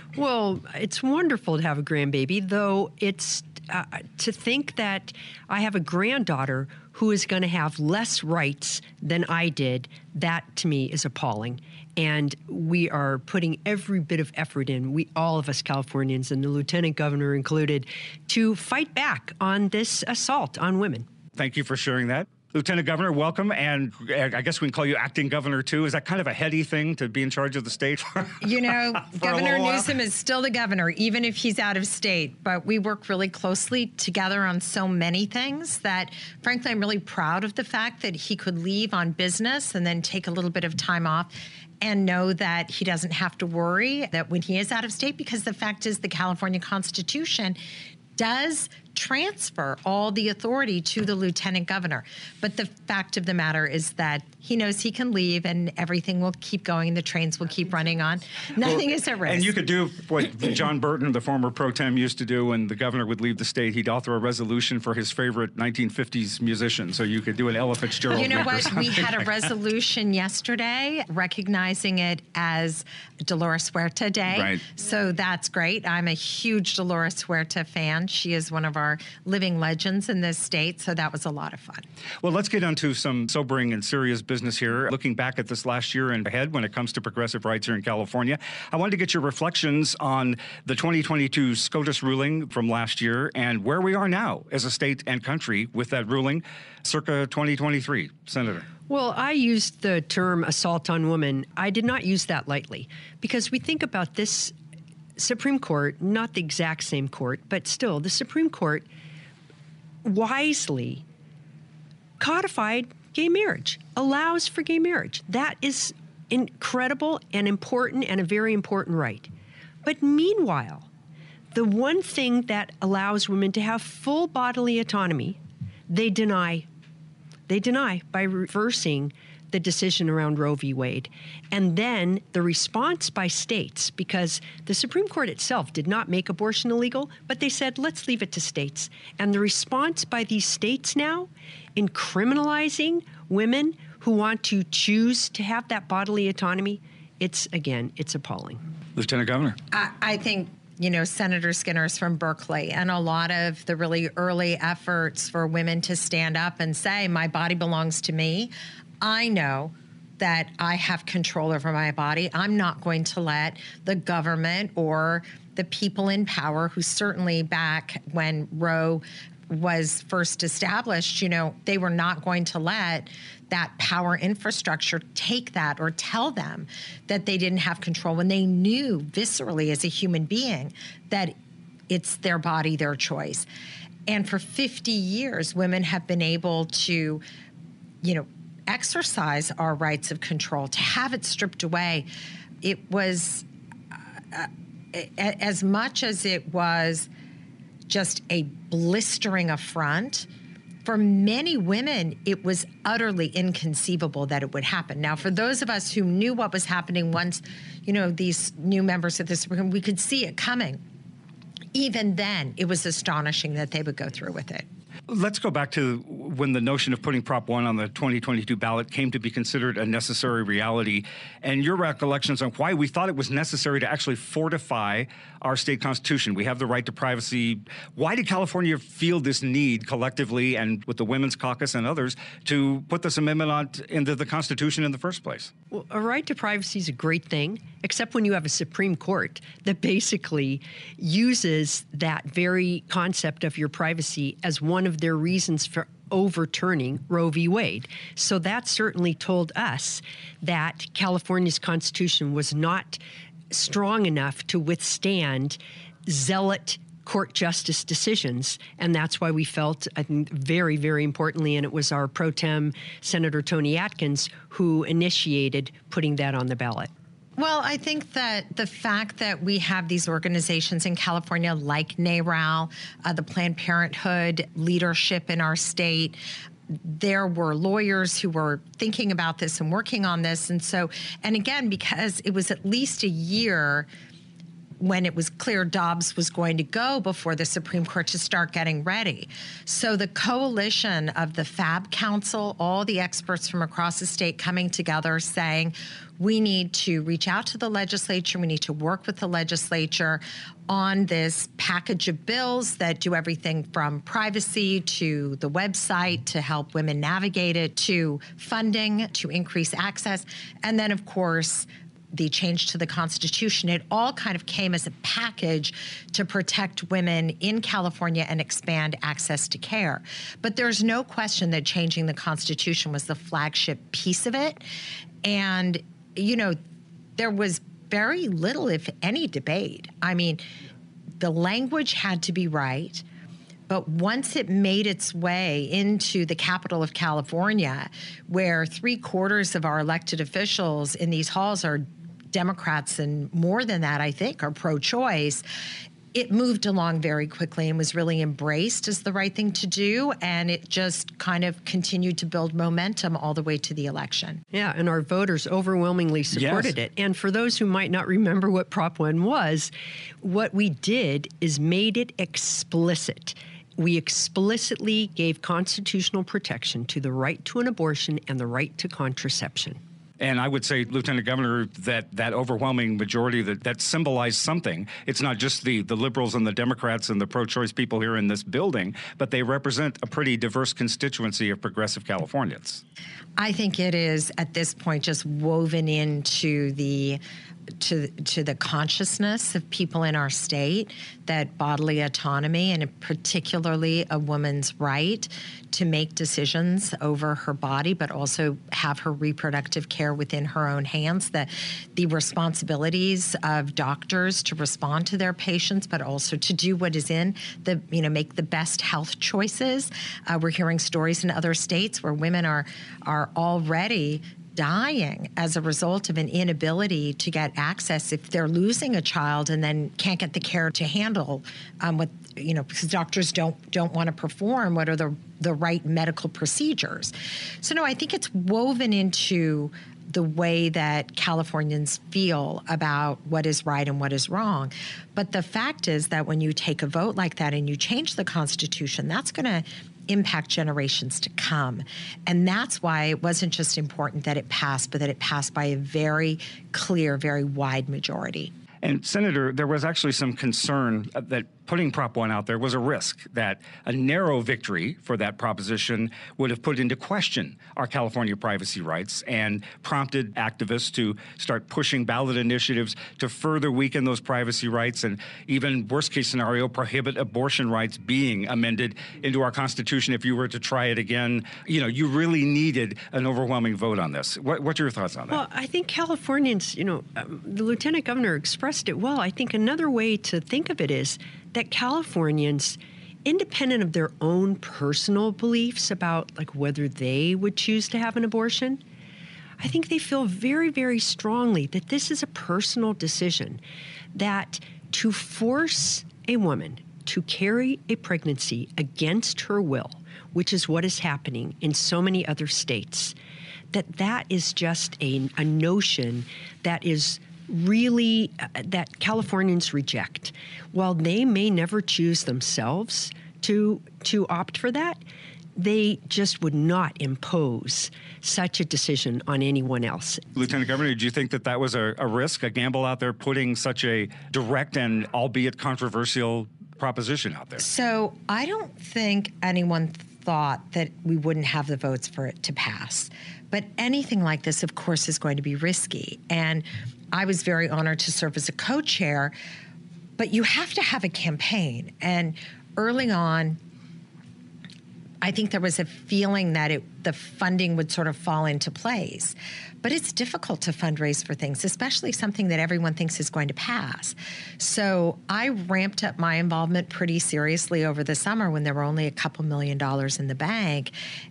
well, it's wonderful to have a grandbaby, though it's uh, to think that I have a granddaughter who is going to have less rights than I did, that to me is appalling. And we are putting every bit of effort in, we all of us Californians, and the lieutenant governor included, to fight back on this assault on women. Thank you for sharing that. Lieutenant Governor, welcome. And eh, I guess we can call you acting governor too. Is that kind of a heady thing to be in charge of the state? you know, Governor Newsom is still the governor, even if he's out of state. But we work really closely together on so many things that, frankly, I'm really proud of the fact that he could leave on business and then take a little bit of time off and know that he doesn't have to worry that when he is out of state, because the fact is the California Constitution does transfer all the authority to the lieutenant governor. But the fact of the matter is that he knows he can leave and everything will keep going, the trains will keep running on. Nothing well, is at risk. And you could do what John Burton, the former pro tem, used to do when the governor would leave the state. He'd author a resolution for his favorite 1950s musician. So you could do an Ella Fitzgerald. You know what? We had a resolution yesterday recognizing it as Dolores Huerta Day. Right. So that's great. I'm a huge Dolores Huerta fan. She is one of our are living legends in this state. So that was a lot of fun. Well, let's get into some sobering and serious business here. Looking back at this last year and ahead when it comes to progressive rights here in California, I wanted to get your reflections on the 2022 SCOTUS ruling from last year and where we are now as a state and country with that ruling circa 2023. Senator. Well, I used the term assault on women. I did not use that lightly because we think about this Supreme Court, not the exact same court, but still, the Supreme Court wisely codified gay marriage, allows for gay marriage. That is incredible and important and a very important right. But meanwhile, the one thing that allows women to have full bodily autonomy, they deny they deny by reversing the decision around Roe v. Wade. And then the response by states, because the Supreme Court itself did not make abortion illegal, but they said, let's leave it to states. And the response by these states now in criminalizing women who want to choose to have that bodily autonomy, it's again, it's appalling. Lieutenant Governor. I, I think you know, Senator Skinner's from Berkeley, and a lot of the really early efforts for women to stand up and say, My body belongs to me. I know that I have control over my body. I'm not going to let the government or the people in power, who certainly back when Roe was first established, you know, they were not going to let that power infrastructure take that or tell them that they didn't have control when they knew viscerally as a human being that it's their body, their choice. And for 50 years, women have been able to, you know, exercise our rights of control, to have it stripped away. It was uh, as much as it was just a blistering affront for many women, it was utterly inconceivable that it would happen. Now, for those of us who knew what was happening once, you know, these new members of the Supreme, we could see it coming. Even then, it was astonishing that they would go through with it. Let's go back to when the notion of putting Prop 1 on the 2022 ballot came to be considered a necessary reality, and your recollections on why we thought it was necessary to actually fortify our state constitution. We have the right to privacy. Why did California feel this need collectively and with the Women's Caucus and others to put this amendment on into the Constitution in the first place? Well, a right to privacy is a great thing, except when you have a Supreme Court that basically uses that very concept of your privacy as one of their reasons for overturning Roe v. Wade. So that certainly told us that California's Constitution was not strong enough to withstand zealot court justice decisions. And that's why we felt, I think, very, very importantly, and it was our pro tem Senator Toni Atkins who initiated putting that on the ballot. Well, I think that the fact that we have these organizations in California like NARAL, uh, the Planned Parenthood leadership in our state, there were lawyers who were thinking about this and working on this. And so, and again, because it was at least a year when it was clear Dobbs was going to go before the Supreme Court to start getting ready. So the coalition of the FAB Council, all the experts from across the state coming together saying, we need to reach out to the legislature, we need to work with the legislature on this package of bills that do everything from privacy to the website to help women navigate it to funding to increase access. And then, of course, the change to the Constitution, it all kind of came as a package to protect women in California and expand access to care. But there's no question that changing the Constitution was the flagship piece of it. And, you know, there was very little, if any, debate. I mean, the language had to be right. But once it made its way into the capitol of California, where three quarters of our elected officials in these halls are Democrats, and more than that, I think, are pro choice it moved along very quickly and was really embraced as the right thing to do. And it just kind of continued to build momentum all the way to the election. Yeah, and our voters overwhelmingly supported yes. it. And for those who might not remember what Prop 1 was, what we did is made it explicit we explicitly gave constitutional protection to the right to an abortion and the right to contraception. And I would say, Lieutenant Governor, that that overwhelming majority that, that symbolized something. It's not just the, the liberals and the Democrats and the pro choice people here in this building, but they represent a pretty diverse constituency of progressive Californians. I think it is at this point just woven into the to to the consciousness of people in our state that bodily autonomy and particularly a woman's right to make decisions over her body but also have her reproductive care within her own hands that the responsibilities of doctors to respond to their patients but also to do what is in the you know make the best health choices. Uh, we're hearing stories in other states where women are are already dying as a result of an inability to get access if they're losing a child and then can't get the care to handle um, what you know because doctors don't don't want to perform what are the the right medical procedures. So no i think it's woven into the way that Californians feel about what is right and what is wrong. But the fact is that when you take a vote like that and you change the Constitution, that's going to impact generations to come. And that's why it wasn't just important that it passed, but that it passed by a very clear, very wide majority. And Senator, there was actually some concern uh, that putting Prop 1 out there was a risk that a narrow victory for that proposition would have put into question our California privacy rights and prompted activists to start pushing ballot initiatives to further weaken those privacy rights and even worst case scenario prohibit abortion rights being amended into our constitution if you were to try it again. You know you really needed an overwhelming vote on this. What, what's your thoughts on that? Well i think californians you know um, the lieutenant governor expressed it well. I think another way to think of it is that Californians, independent of their own personal beliefs about like whether they would choose to have an abortion, I think they feel very, very strongly that this is a personal decision. That to force a woman to carry a pregnancy against her will, which is what is happening in so many other states, that that is just a, a notion that is really uh, that Californians reject. While they may never choose themselves to to opt for that, they just would not impose such a decision on anyone else. Lieutenant Governor, do you think that that was a, a risk, a gamble out there, putting such a direct and albeit controversial proposition out there? So I don't think anyone thought that we wouldn't have the votes for it to pass. But anything like this, of course, is going to be risky. And I was very honored to serve as a co chair, but you have to have a campaign. And early on, I think there was a feeling that it, the funding would sort of fall into place. But it's difficult to fundraise for things, especially something that everyone thinks is going to pass. So I ramped up my involvement pretty seriously over the summer when there were only a couple million dollars in the bank